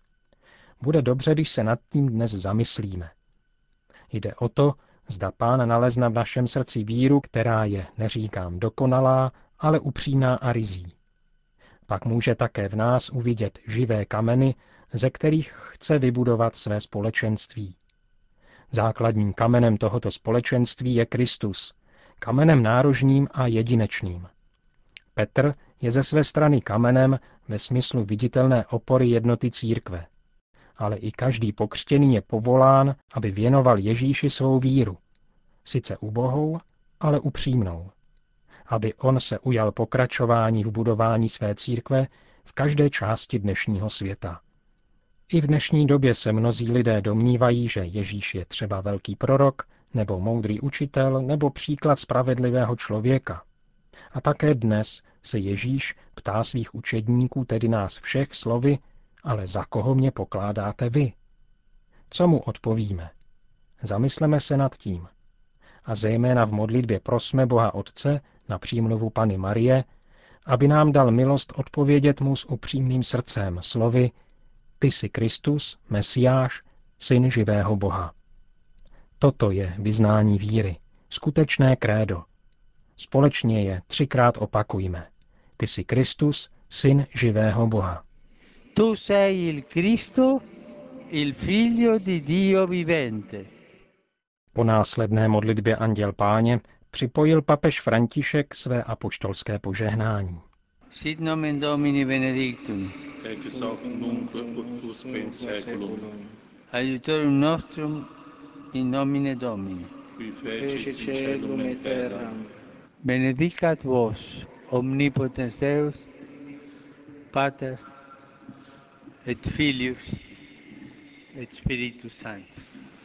Bude dobře, když se nad tím dnes zamyslíme. Jde o to, zda pán nalezne v našem srdci víru, která je, neříkám dokonalá, ale upřímná a rizí. Pak může také v nás uvidět živé kameny, ze kterých chce vybudovat své společenství. Základním kamenem tohoto společenství je Kristus, kamenem nárožním a jedinečným. Petr je ze své strany kamenem ve smyslu viditelné opory jednoty církve. Ale i každý pokřtěný je povolán, aby věnoval Ježíši svou víru. Sice ubohou, ale upřímnou. Aby on se ujal pokračování v budování své církve v každé části dnešního světa. I v dnešní době se mnozí lidé domnívají, že Ježíš je třeba velký prorok, nebo moudrý učitel, nebo příklad spravedlivého člověka. A také dnes se Ježíš ptá svých učedníků, tedy nás všech slovy, ale za koho mě pokládáte vy? Co mu odpovíme? Zamysleme se nad tím. A zejména v modlitbě prosme Boha Otce na přímluvu Pany Marie, aby nám dal milost odpovědět mu s upřímným srdcem slovy Ty jsi Kristus, Mesiáš, Syn živého Boha. Toto je vyznání víry, skutečné krédo. Společně je třikrát opakujme. Ty jsi Kristus, syn živého Boha. Tu sei il Cristo, il figlio di Dio vivente. Po následné modlitbě Anděl Páně připojil papež František své apoštolské požehnání. Sit nomen Domini benedictum, ex hoc nunc in saeculum, aiutorium nostrum in nomine Domini. qui feci celum et terram, Benedicat vos, omnipotens Deus, Pater, et Filius, et Spiritus Sanctus.